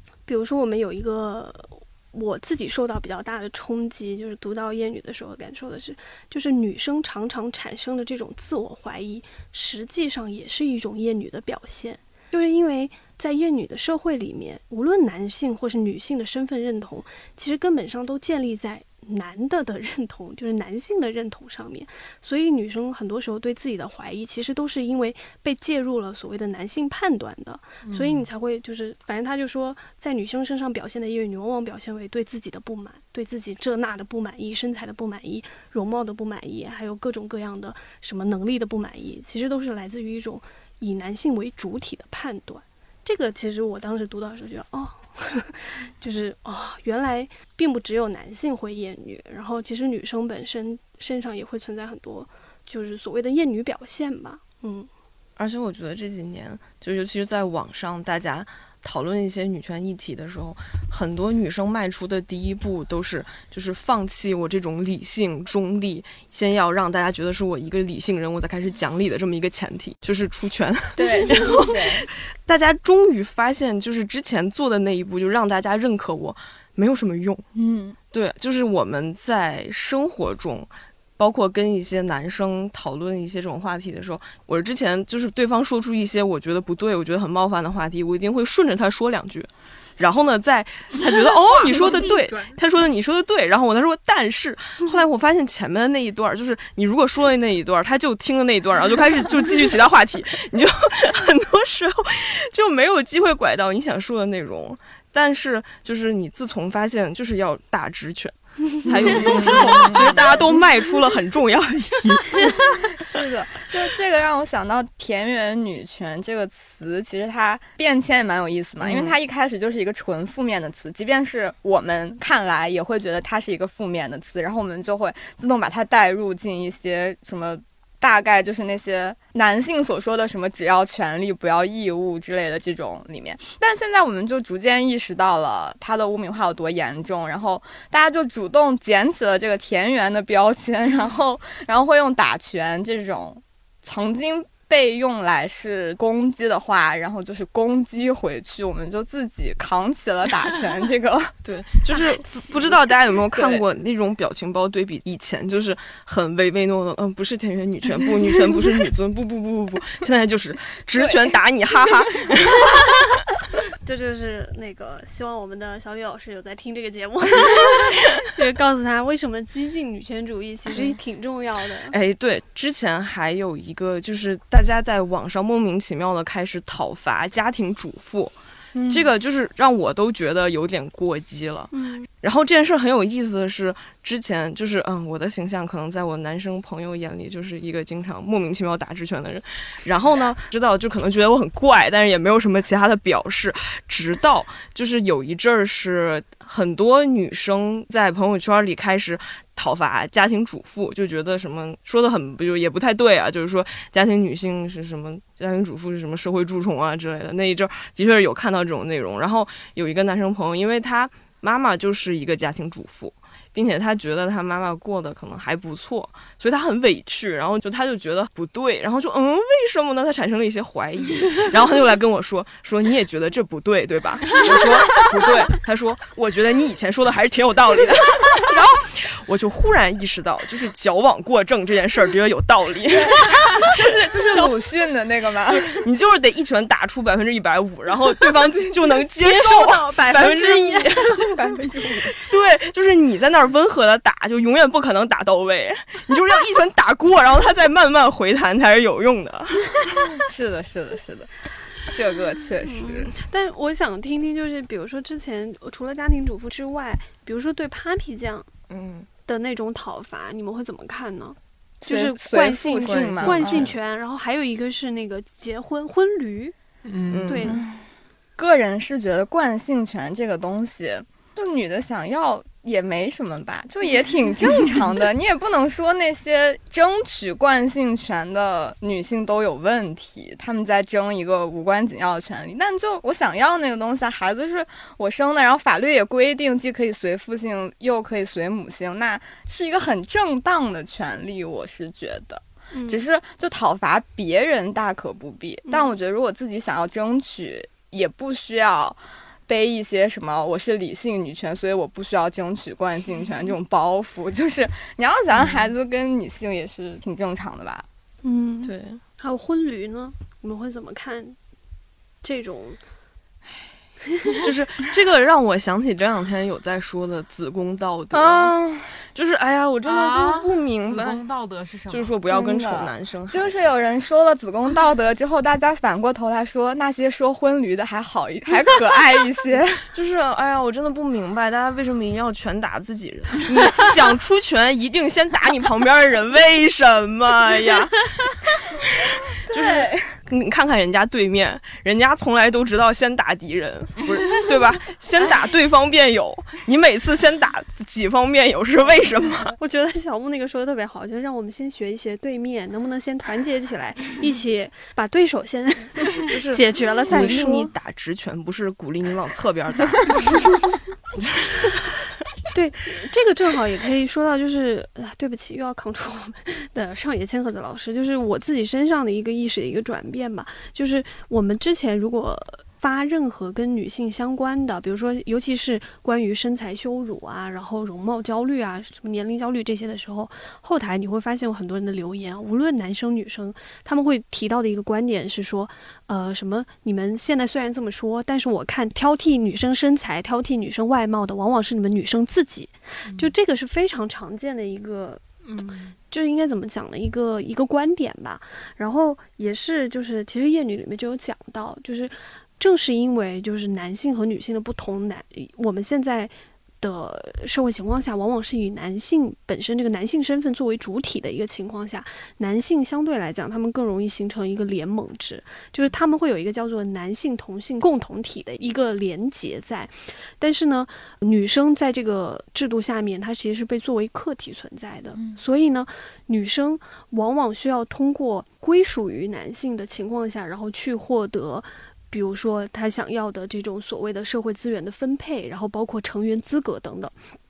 比如说我们有一个。我自己受到比较大的冲击，就是读到《厌女》的时候，感受的是，就是女生常常产生的这种自我怀疑，实际上也是一种厌女的表现。就是因为在厌女的社会里面，无论男性或是女性的身份认同，其实根本上都建立在男的的认同，就是男性的认同上面。所以女生很多时候对自己的怀疑，其实都是因为被介入了所谓的男性判断的，所以你才会就是，反正他就说，在女生身上表现的厌女，往往表现为对自己的不满，对自己这那的不满意，身材的不满意，容貌的不满意，还有各种各样的什么能力的不满意，其实都是来自于一种以男性为主体的判断。这个其实我当时读到的时候觉得，哦， 就是哦，原来并不只有男性会厌女，然后其实女生本身身上也会存在很多，就是所谓的厌女表现吧。嗯，而且我觉得这几年，就尤其是在网上，大家讨论一些女权议题的时候，很多女生迈出的第一步都是，就是放弃我这种理性中立，先要让大家觉得是我一个理性人，我才开始讲理的这么一个前提，就是出拳。 对，然后对大家终于发现，就是之前做的那一步，就让大家认可我，没有什么用。嗯，对，就是我们在生活中，包括跟一些男生讨论一些这种话题的时候，我之 前就是对方说出一些我觉得不对、我觉得很冒犯的话题，我一定会顺着他说两句，然后呢，在他觉得哦，你 说的对，他说的你说的对，然后我他说但是，后来我发现前面的那一段儿就是你如果说了那一段儿，他就听了那一段儿，然后就开始就继续其他话题，你就很多时候就没有机会拐到你想说的内容。但是就是你自从发现就是要打直拳。才有用之后，其实大家都迈出了很重要的一是的，就这个让我想到“田园女权”这个词，其实它变迁也蛮有意思嘛，因为它一开始就是一个纯负面的词，即便是我们看来也会觉得它是一个负面的词，然后我们就会自动把它带入进一些什么。大概就是那些男性所说的什么“只要权利不要义务”之类的这种里面，但现在我们就逐渐意识到了它的污名化有多严重，然后大家就主动捡起了这个田园的标签，然后然后会用打拳这种曾经被用来是攻击的话，然后就是攻击回去，我们就自己扛起了打拳 这个。 对，就是不不知道大家有没有看过那种表情包对比，以前就是很唯唯 诺诺，嗯，不是田园女权，不，女权不是女尊，不不不 不不，现在就是直拳打你，哈哈。 这就是那个，希望我们的小李老师有在听这个节目， 就是告诉他为什么激进女权主义其实挺重要的。哎，对，之前还有一个就是大家在网上莫名其妙的开始讨伐家庭主妇，这个就是让我都觉得有点过激了。嗯，然后这件事很有意思的是，之前就是嗯，我的形象可能在我男生朋友眼里就是一个经常莫名其妙打直拳的人，然后呢，知道就可能觉得我很怪，但是也没有什么其他的表示。直到就是有一阵儿是很多女生在朋友圈里开始讨伐家庭主妇，就觉得什么说的很不就也不太对啊，就是说家庭女性是什么，家庭主妇是什么社会蛀虫啊之类的。那一阵儿的确是有看到这种内容。然后有一个男生朋友，因为他妈妈就是一个家庭主妇，并且他觉得他妈妈过得可能还不错，所以他很委屈，然后就他就觉得不对，然后就嗯，为什么呢？他产生了一些怀疑，然后他就来跟我说说你也觉得这不对对吧？我说不对，他说我觉得你以前说的还是挺有道理的， 然后我就忽然意识到，就是矫枉过正这件事儿觉得有道理，就是就是鲁迅的那个嘛， 哎 你就是得一拳打出百分之一百五，然后对方就能接受受到百百分之之一一。 百分之五。对，就是你在那儿温和的打，就永远不可能打到位，你就是要一拳打过， 然后它再慢慢回弹才是有用的。是的，是的，是的，这个确实。但我想听听，就是比如说之前除了家庭主妇之外，比如说对 Papi 酱嗯，的那种讨伐，你们会怎么看呢？就随是随惯父性性权嘛惯性嗯权，然后还有一个是那个结婚婚驴，嗯，对，个人是觉得惯性权这个东西，就女的想要也没什么吧，就也挺正常的。你也不能说那些争取惯性权的女性都有问题，她们在争一个无关紧要的权利。但就我想要那个东西啊，孩子是我生的，然后法律也规定既可以随父姓，又可以随母姓，那是一个很正当的权利，我是觉得。嗯只是就讨伐别人大可不必。但我觉得如果自己想要争取，也不需要背一些什么我是理性女权，所以我不需要争取惯性权这种包袱。 就是你要想让孩子跟你姓也是挺正常的吧。嗯，对，还有婚驴呢，你们会怎么看这种？就是这个让我想起这两天有在说的子宫道德，啊，就是哎呀，我真的就是不明子白，宫嗯道德是什么？就是说不要跟真丑的男生孩子，就是有人说了子宫道德之后，大家反过头来说那些说婚驴的还好一，还可爱一 些。就是哎呀，我真的不明白大家为什么一定要拳打自己人，你想出拳一定先打你旁边的人，为什么呀？ 就是你看看人家对面，人家从来都知道先打敌人，不是对吧？先打对方辩友，你每次先打己方辩友是为什么？我觉得小木那个说的特别好，就是让我们先学一学对面，能不能先团结起来，一起把对手先就是解决了鼓再励说。你打直拳，不是鼓励你往侧边打。这个正好也可以说到，就是呃，对不起，又要扛住我们的上野千鹤子老师，就是我自己身上的一个意识的一个转变吧。就是我们之前如果发任何跟女性相关的，比如说尤其是关于身材羞辱啊，然后容貌焦虑啊，什么年龄焦虑这些的时候，后台你会发现有很多人的留言，无论男生女生，他们会提到的一个观点是说，呃，什么你们现在虽然这么说，但是我看挑剔女生身材、挑剔女生外貌的，往往是你们女生自己，就这个是非常常见的一个嗯，就是应该怎么讲的一个一个观点吧。然后也是就是，其实《夜女》里面就有讲到，就是正是因为就是男性和女性的不同，男我们现在。的社会情况下，往往是以男性本身这个男性身份作为主体的一个情况下，男性相对来讲，他们更容易形成一个联盟制，就是他们会有一个叫做男性同性共同体的一个连结在。但是呢，女生在这个制度下面，她其实是被作为客体存在的，嗯所以呢，女生往往需要通过归属于男性的情况下，然后去获得。比如说，她想要的这种所谓的社会资源的分配，然后包括成员资格等等，